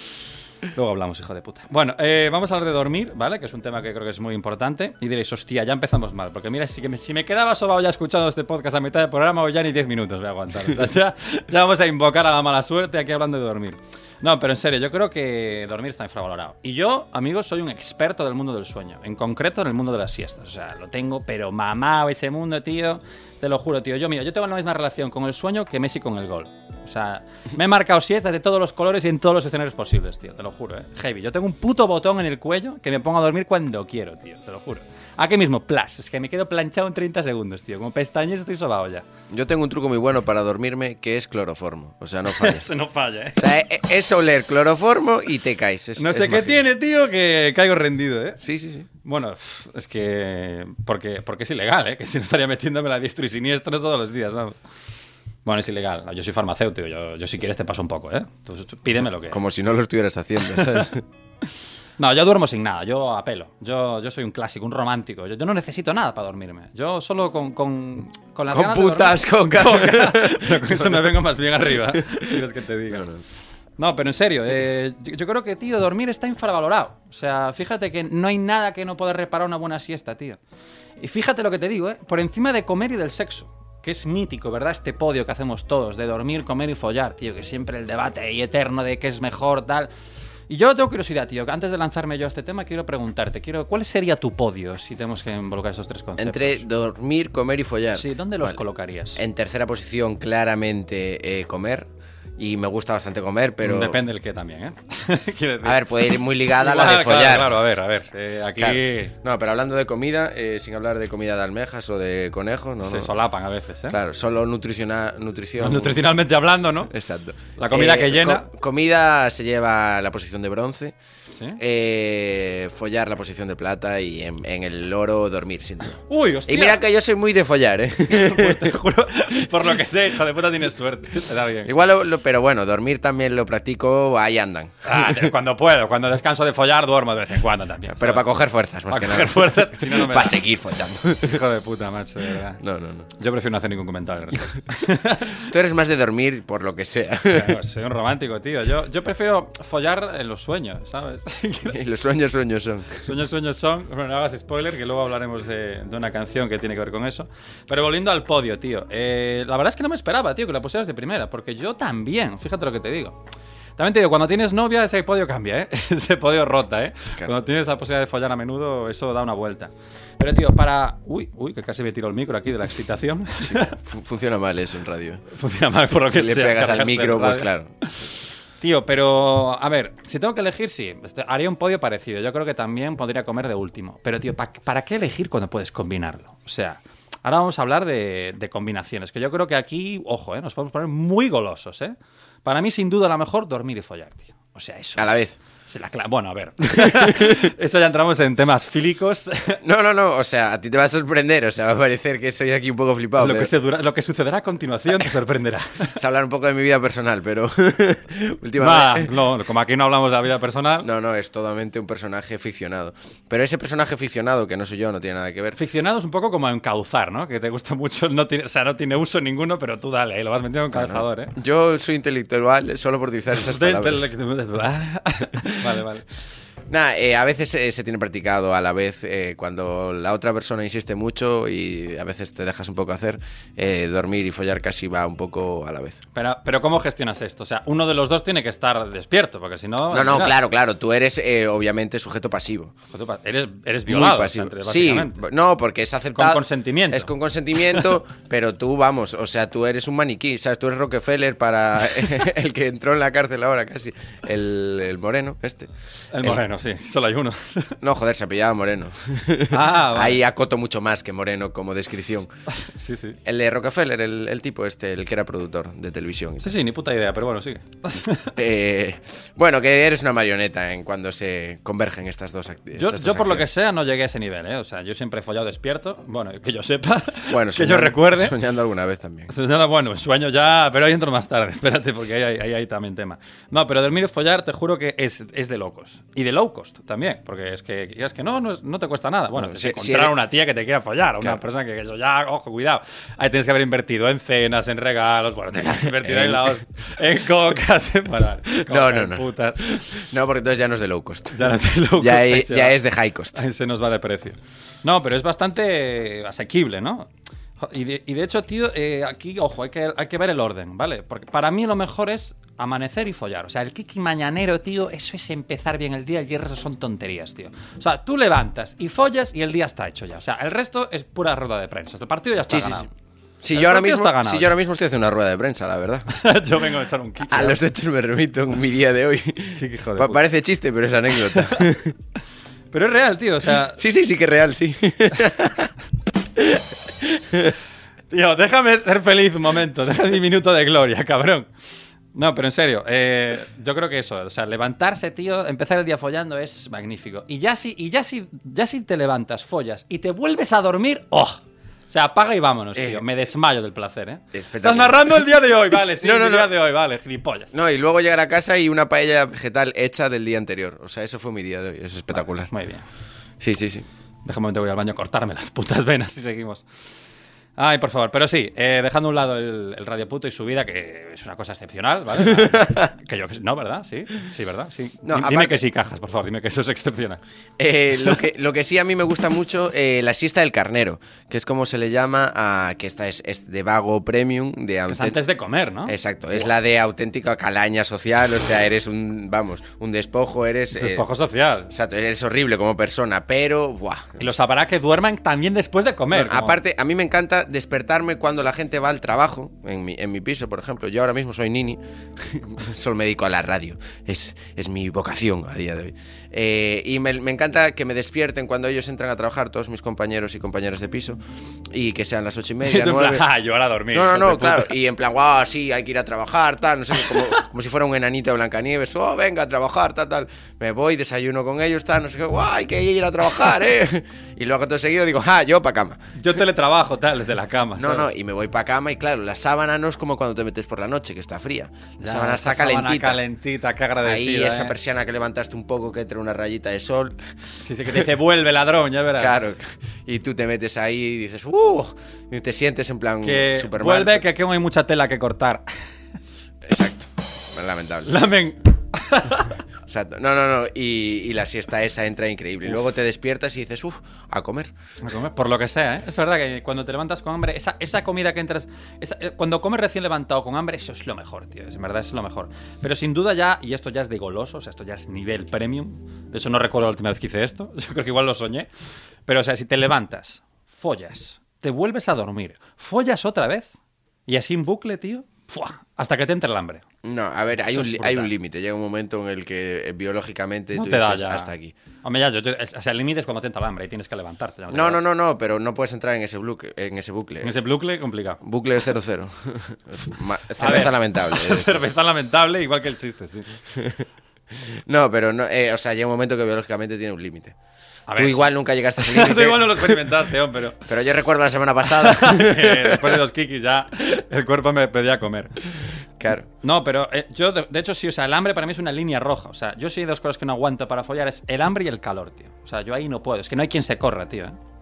Luego hablamos, hijo de puta. Bueno, eh, vamos a hablar de dormir, ¿vale? Que es un tema que creo que es muy importante. Y diréis, hostia, ya empezamos mal. Porque mira, si, que me, si me quedaba sobado ya escuchando este podcast a mitad del programa, o ya ni 10 minutos voy a aguantar. O sea, ya, ya vamos a invocar a la mala suerte aquí hablando de dormir. No, pero en serio, yo creo que dormir está infravalorado. Y yo, amigos, soy un experto del mundo del sueño. En concreto, en el mundo de las siestas. O sea, lo tengo, pero mamado ese mundo, tío. Te lo juro, tío. Yo, mira, yo tengo la misma relación con el sueño que Messi con el gol. O sea, me he marcado siestas de todos los colores y en todos los escenarios posibles, tío. Te lo juro, eh. Heavy. Yo tengo un puto botón en el cuello que me pongo a dormir cuando quiero, tío. Te lo juro. Aquí mismo, plas. Es que me quedo planchado en 30 segundos, tío. Como pestañas estoy sobado ya. Yo tengo un truco muy bueno para dormirme que es cloroformo. O sea, no fallas. Eso no falla, eh. O sea, e- es oler cloroformo y te caes. Es- No es sé qué mágico. tiene, tío, que caigo rendido, eh. Sí, sí, sí. Bueno, es que. Porque, porque es ilegal, ¿eh? Que si no estaría metiéndome la diestro y siniestro todos los días, vamos. Bueno, es ilegal. Yo soy farmacéutico. Yo, yo si quieres te paso un poco, ¿eh? Entonces, tú pídeme lo que. Como si no lo estuvieras haciendo, ¿sabes? No, yo duermo sin nada. Yo apelo. Yo, yo soy un clásico, un romántico. Yo, yo no necesito nada para dormirme. Yo solo con. Con, con las con ganas de dormir. putas, con ganas. No, con eso me vengo más bien arriba. ¿Quieres que te diga? No, pero en serio, eh, yo, yo creo que, tío, dormir está infravalorado. O sea, fíjate que no hay nada que no pueda reparar una buena siesta, tío. Y fíjate lo que te digo, ¿eh? Por encima de comer y del sexo. Que es mítico, ¿verdad? Este podio que hacemos todos, de dormir, comer y follar, tío. Que siempre el debate ahí eterno de qué es mejor, tal. Y yo tengo curiosidad, tío. que Antes de lanzarme yo a este tema, quiero preguntarte, quiero, ¿cuál sería tu podio si tenemos que involucrar esos tres conceptos? Entre dormir, comer y follar. Sí, ¿dónde los Vale. Eh, colocarías? En tercera posición, claramente eh, comer. Y me gusta bastante comer, pero. Depende el qué también, ¿eh? Quiero decir- A ver, puede ir muy ligada a Igual, la de claro, follar. Claro, a ver, a ver. eh, aquí Claro. No, pero hablando de comida, eh, sin hablar de comida de almejas o de conejos, no. se no. solapan a veces, ¿eh? Pues Claro, solo nutriciona- nutrición. Nutricionalmente hablando, ¿no? Exacto. Eh, La comida que llena. co- comida se lleva la posición de bronce. Sí. Eh, follar la posición de plata y en, en el oro dormir, sin duda. Uy, hostia. Y mira que yo soy muy de follar, ¿eh? Pues te juro, por lo que sé, hija de puta, tienes suerte. Te da bien. Igual, lo- lo- pero bueno, dormir también lo practico, ahí andan. Ah, te- cuando puedo, cuando descanso de follar, duermo de vez en cuando también. Pero ¿sabes? para coger fuerzas, más Para que coger nada. fuerzas, que si no, no me Para da. seguir follando. Hijo de puta, macho, de verdad. No, no, no. Yo prefiero no hacer ningún comentario al respecto. Tú eres más de dormir por lo que sea. Claro, soy un romántico, tío. Yo, yo prefiero follar en los sueños, ¿sabes? Y los sueños, sueños son. Sueños, sueños son. Bueno, no hagas spoiler, que luego hablaremos de, de una canción que tiene que ver con eso. Pero volviendo al podio, tío. eh, la verdad es que no me esperaba, tío, que la pusieras de primera, porque yo también, fíjate lo que te digo. También te digo, cuando tienes novia, ese podio cambia, ¿eh? Ese podio rota, ¿eh? Claro. Cuando tienes la posibilidad de follar a menudo, eso da una vuelta. Pero, tío, para. Uy, uy, que casi me tiro el micro aquí de la excitación. Fu- funciona mal eso en radio. Funciona mal por lo que Si le sea, pegas al cargarse micro, el pues radio. claro. Tío, pero a ver, si tengo que elegir, sí, este, haría un podio parecido. Yo creo que también podría comer de último. Pero, tío, ¿pa- ¿para qué elegir cuando puedes combinarlo? O sea, ahora vamos a hablar de, de combinaciones, que yo creo que aquí, ojo, ¿eh? nos podemos poner muy golosos, ¿eh? Para mí, sin duda, la mejor dormir y follar, tío. O sea, eso. A la es- vez. se la cla- bueno, a ver. Esto ya entramos en temas fílicos. No, no, no. O sea, a ti te va a sorprender. O sea, va a parecer que soy aquí un poco flipado. lo, que pero- se dura- lo que sucederá a continuación te sorprenderá. Es hablar un poco de mi vida personal, pero Va, últimamente... no, como aquí no hablamos de la vida personal. No, no, es totalmente un personaje ficcionado. Pero ese personaje ficcionado, que no soy yo, no tiene nada que ver. Ficcionado es un poco como encauzar, ¿no? Que te gusta mucho, no tiene, o sea, no tiene uso ninguno, pero tú dale, ahí lo vas metiendo en calzador, ¿eh? Yo soy intelectual solo por utilizar esas Usted palabras. intelectual- vale, vale. Nada, eh, a veces eh, se tiene practicado a la vez eh, cuando la otra persona insiste mucho y a veces te dejas un poco hacer, eh, dormir y follar casi va un poco a la vez. Pero, pero ¿cómo gestionas esto? O sea, uno de los dos tiene que estar despierto, porque si no... No, al no, final- claro, claro, tú eres eh, obviamente sujeto pasivo. Pues tú pa- Eres, eres Muy violado, o sea, pasivo. entre- sí, básicamente. no, porque es aceptado. Con consentimiento. Es con consentimiento, pero tú, vamos, o sea, tú eres un maniquí, ¿sabes? Tú eres Rockefeller para el que entró en la cárcel ahora casi, el, el moreno, este. El moreno, sí, solo hay uno. No, joder, se apellaba Moreno. ah, vale. Ahí acoto mucho más que Moreno como descripción. Sí, sí. El de Rockefeller, el, el tipo este, el que era productor de televisión. y Sí, sí, ni puta idea, pero bueno, sigue. tal. Eh, bueno, que eres una marioneta en cuando se convergen estas dos actividades. Yo, yo por lo que sea, no llegué a ese nivel, ¿eh? O sea, yo siempre he follado despierto. Bueno, que yo sepa. Bueno, que soñando- yo recuerde. Soñando alguna vez también. Entonces, nada, bueno, sueño ya, pero ahí entro más tarde, espérate, porque ahí hay, ahí hay también tema. No, pero dormir y follar, te juro que es, es de locos. Y de low cost también, porque es que, es que no, no, es- no te cuesta nada. Bueno, Bueno, te si- encontrar si eres- una tía que te quiera follar, o una Claro. persona que eso ya, ojo, cuidado. Ahí tienes que haber invertido en cenas, en regalos, bueno, tienes que invertir en, En- la host- en cocas, en bueno, en No, coca, no, en no. putas. No, porque entonces ya no es de low cost. Ya no es de low cost, Ya, ahí es, se ya va. es de high cost. Ahí se nos va de precio. No, pero es bastante eh, asequible, ¿no? Jo- Y de, y de hecho, tío, eh, aquí, ojo, hay que, hay que ver el orden, ¿vale? Porque para mí lo mejor es amanecer y follar. O sea, el kiki mañanero, tío, eso es empezar bien el día y el resto son tonterías, tío. O sea, tú levantas y follas y el día está hecho ya. O sea, el resto es pura rueda de prensa. El partido ya está Sí, sí, ganado. sí. Si El yo, ahora partido mismo, está ganado ¿eh? si yo ahora mismo estoy haciendo una rueda de prensa, la verdad. yo vengo a echar un kiki. A ¿no? los hechos me remito en mi día de hoy. que hijo de Pa- puta. parece chiste, pero es anécdota. Pero es real, tío. O sea, Sí, sí, sí que es real, sí. Tío, déjame ser feliz un momento, déjame mi minuto de gloria, cabrón. No, pero en serio, eh, yo creo que eso, o sea, levantarse, tío, empezar el día follando es magnífico. Y ya si, y ya si, ya si te levantas, follas y te vuelves a dormir, ¡oh! O sea, apaga y vámonos, Eh. tío. Me desmayo del placer, ¿eh? Estás Espectacular. narrando el día de hoy, vale, sí, No, no, el no. día de hoy, vale, gilipollas. No, y luego llegar a casa y una paella vegetal hecha del día anterior. O sea, eso fue mi día de hoy. Es espectacular. Muy bien. Sí, sí, sí. Déjame un momento, voy al baño a cortarme las putas venas y seguimos. Ay, por favor, pero sí, eh, dejando a un lado el, el radio puto y su vida, que es una cosa excepcional, ¿vale? que yo que no, ¿verdad? Sí, sí, ¿verdad? Sí. No, Di- dime aparte- que sí, cajas, por favor, dime que eso es excepcional. Eh, lo, que, lo que sí a mí me gusta mucho, eh, la siesta del carnero, que es como se le llama a... que esta es, es de vago premium, de... Que es auten- antes de comer, ¿no? Exacto, es la de auténtica calaña social, o sea, eres un, vamos, un despojo, eres... eh, Despojo social. Exacto, eres horrible como persona, pero... Buah, Y los sabrá que duerman también después de comer. Bueno, como- Aparte, a mí me encanta despertarme cuando la gente va al trabajo, en mi, en mi piso, por ejemplo. Yo ahora mismo soy nini, solo me dedico a la radio. Es, es mi vocación a día de hoy. Eh, y me, me encanta que me despierten cuando ellos entran a trabajar, todos mis compañeros y compañeras de piso, y que sean las ocho Y tú y en media, plan, nueve. "Ah, yo ahora a dormir. No, no, hijos de no, puta". claro. Y en plan, guau, sí, hay que ir a trabajar, tal, no sé, qué, como, como si fuera un enanito de Blancanieves. Oh, venga, a trabajar, tal, tal. Me voy, desayuno con ellos, tal, no sé qué, guau, hay que ir a trabajar, eh. Y luego todo seguido digo, ah, yo pa' cama. Yo teletrabajo, tal, desde la cama. No, no, ¿sabes? y me voy para cama y claro, la sábana no es como cuando te metes por la noche, que está fría. La Ya, sábana esa está sábana calentita. calentita, qué Ahí agradecida. esa ¿eh? persiana que levantaste un poco, que entra una rayita de sol. Sí, sí, que te dice, vuelve ladrón, ya verás. Claro. Y tú te metes ahí y dices, ¡uh! Y te sientes en plan Que Superman. vuelve, que aquí aún hay mucha tela que cortar. Exacto. Lamentable. Lamen. Exacto. No, no, no. Y, y la siesta esa entra increíble. Y luego te despiertas y dices, ¡uf! A comer. A comer, Por lo que sea, ¿eh? Es verdad que cuando te levantas con hambre, esa, esa comida que entras. esa- eh, cuando comes recién levantado con hambre, eso es lo mejor, tío. Es en verdad, es lo mejor. Pero sin duda ya, y esto ya es de goloso, o sea, esto ya es nivel premium. De hecho, no recuerdo la última vez que hice esto. Yo creo que igual lo soñé. Pero, o sea, si te levantas, follas, te vuelves a dormir, follas otra vez, y así en bucle, tío, ¡fua! hasta que te entre el hambre. No, a ver, hay Eso un, es li- hay un brutal. límite. Llega un momento en el que eh, biológicamente No tú te da dices, ya. hasta aquí. Hombre, ya, yo, yo- o sea, el límite es cuando te entra el hambre y tienes que levantarte. ya te No, queda- no, eh. no, no, pero no puedes entrar en ese bucle. En ese bucle. En ese bucle, complicado. Bucle 00. Ma- ver. Cerveza lamentable. Cerveza lamentable, igual que el chiste, sí. No, pero no, eh, o sea, llega un momento que biológicamente tiene un límite. A Tú ver, igual nunca llegaste a ese Tú límite. igual no lo experimentaste, hombre, pero Pero yo recuerdo la semana pasada. eh, después de los kikis ya el cuerpo me pedía comer. claro. No, pero eh, yo, de, de hecho, sí, o sea, el hambre para mí es una línea roja. O sea, yo sí hay dos cosas que no aguanto para follar, es el hambre y el calor, tío. O sea, yo ahí no puedo, es que no hay quien se corra, tío. ¿eh?